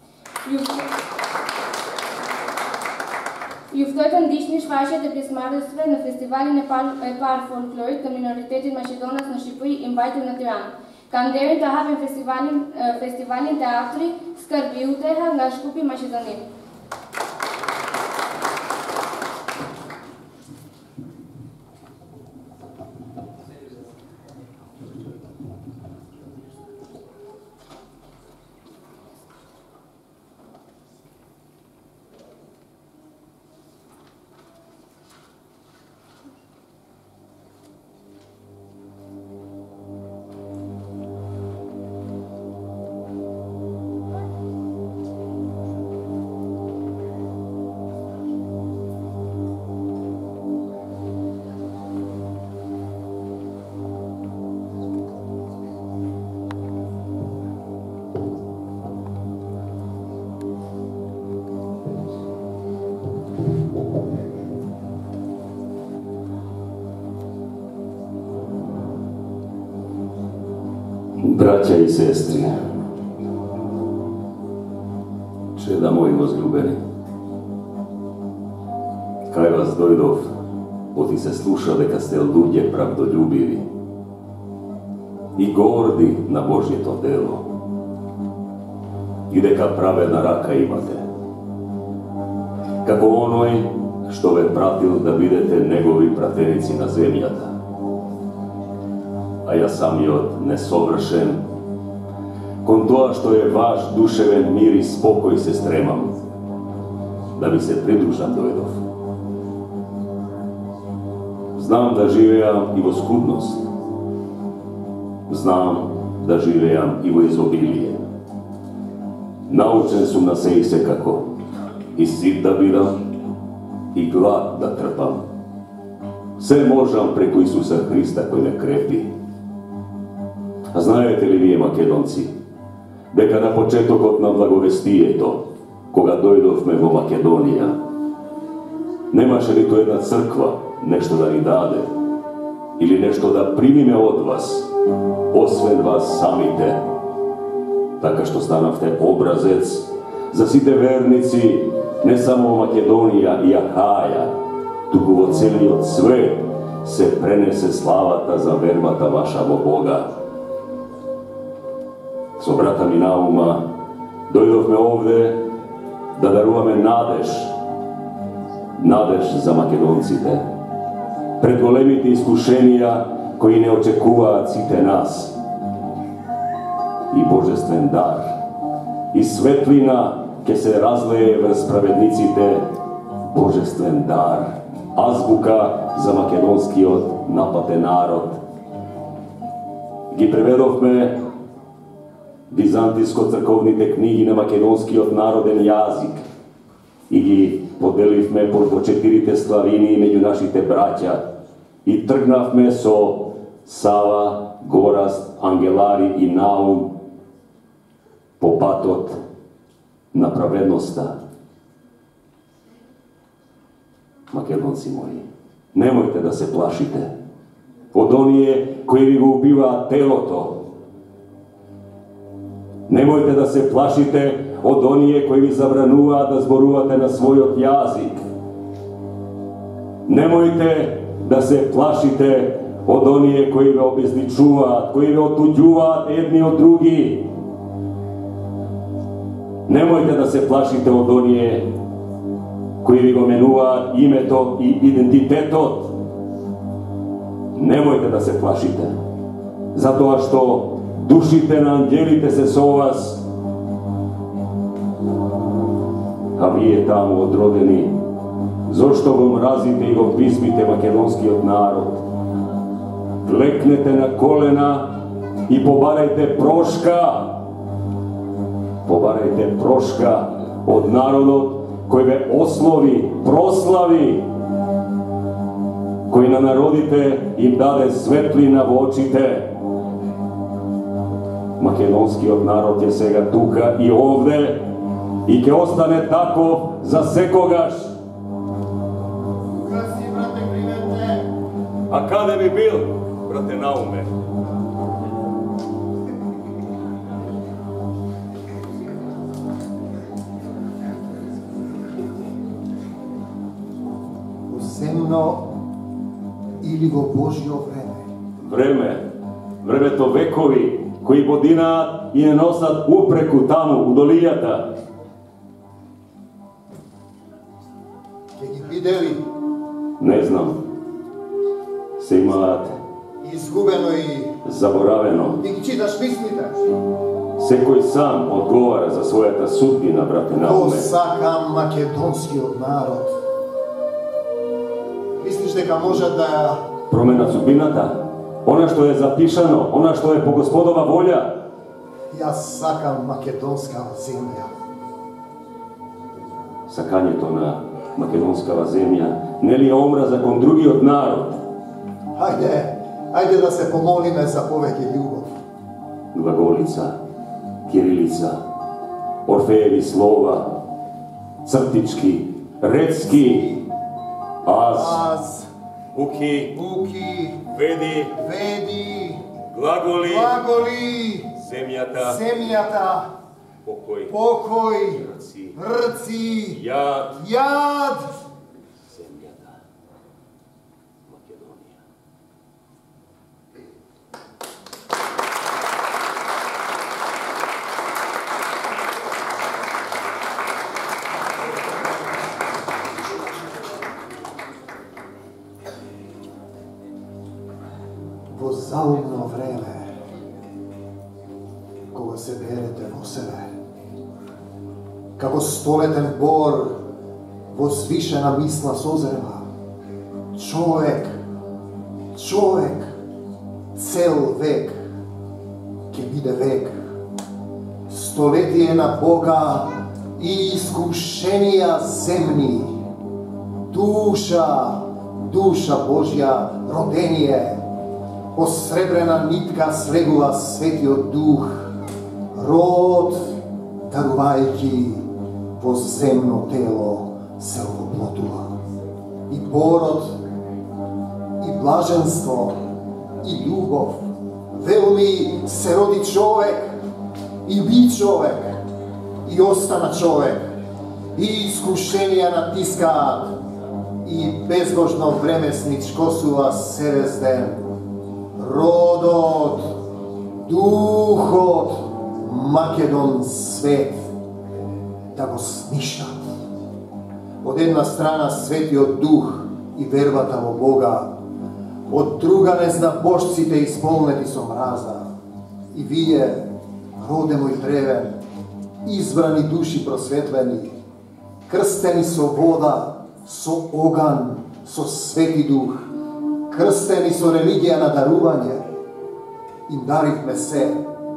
Јуфтојтан дишниш вашите песмарство на фестивали на пар, пар фолклорит на миноритети Македонас на Шипуј им бајте на Тиран. Кам да тахавен фестивали, фестивали театри, скрби утеха на Шкупи Македонија. Braća i sestри, čeda moji возлюбени, кај вас дојдов, оти се слуша дека сте луѓе правдолюбиви и горди на Божјето дело и дека праведна рака имате. Како оној што ве пратил да бидете негови пратеници на земјата а јас самиот несовршен, кон тоа што е ваш душевен мир и спокој се стремам, да ви се придружам дојдов. Знам да живеам и во скудност. Знам да живеам и во изобилие. Научен сум на се и секако, и сит да бидам, и глад да трпам. Се можам преку Исуса Христа кој ме крепи. Знаете ли вие, македонци, дека на почетокот на благовестието, кога дојдовме во Македонија, немаше ниту една црква нешто да ни даде, или нешто да примиме од вас, освен вас самите, така што станавте образец за сите верници, не само во Македонија и Ахаја, туку во целиот свет се пренесе славата за вербата ваша во Бога со брата ми Наума, дојдовме овде да даруваме надеж, надеж за македонците, пред големите искушенија кои не очекуваат сите нас. И божествен дар, и светлина ќе се разлее врз праведниците, божествен дар, азбука за македонскиот напатен народ. Ги преведовме византиско-црковните книги на македонскиот народен јазик. И ги поделивме по четирите славини меѓу нашите браќа. И тргнавме со Сава, Гораст, Ангелари и Наум по патот на праведноста. Македонци мои, немојте да се плашите. Од оние кои ви го убиваат телото, Немојте да се плашите од оние кои ви забрануваат да зборувате на својот јазик. Немојте да се плашите од оние кои ве обезличуваат, кои ве отуѓуваат едни од други. Немојте да се плашите од оние кои ви го менуваат името и идентитетот. Немојте да се плашите, затоа што Душите на ангелите се со вас, а вие таму одродени, зошто го мразите и го писмите македонскиот народ. Клекнете на колена и побарајте прошка. Побарајте прошка од народот кој ве ослови, прослави, кој на народите им даде светлина во очите македонскиот народ е сега тука и овде и ќе остане тако за секогаш. Kade bi bil, brate Naume? Во земно или во Божјо време. Време, времето векови, кои годинаат и не носат упреку таму, у долијата. Ке ги видели Не знам. Се имаат изгубено и заборавено. и ги читаш мислите. Секој сам одговара за својата судбина, брате Науме. сака македонскиот народ. Мислиш дека може да ја Промена судбината, она што е запишано, она што е по Господова волја, Јас сакам македонска земја. сакањето на македонскава земја, нели е омраза кон другиот народ, Хајде, хајде да се помолиме за повеќе љубов. глаголица, кирилица, орфееви слова, цртички, рецки, аз, Аз, буки, буки, веди, веди, глаголи, глаголи, земјата, земјата, покој, покој, рци, рци, јад, јад, столетен бор во свишена мисла созрева. човек, човек, цел век, ќе биде век, столетие на Бога и искушенија земни, душа, душа Божја, родение, по сребрена нитка слегува светиот дух, род, дарувајќи во земно тело се овоплотува. И борот, и блаженство, и љубов, велми се роди човек, и би човек, и остана човек, и искушенија натискаат, и безбожно време сничкосува серез ден. Родот, духот, Македон свет, да го сништат. Од една страна светиот дух и вербата во Бога, од друга незнабожците исполнети со мраза. И вие, роде мој превен, избрани души просветлени, крстени со вода, со оган, со свети дух, крстени со религија на дарување, им даривме се,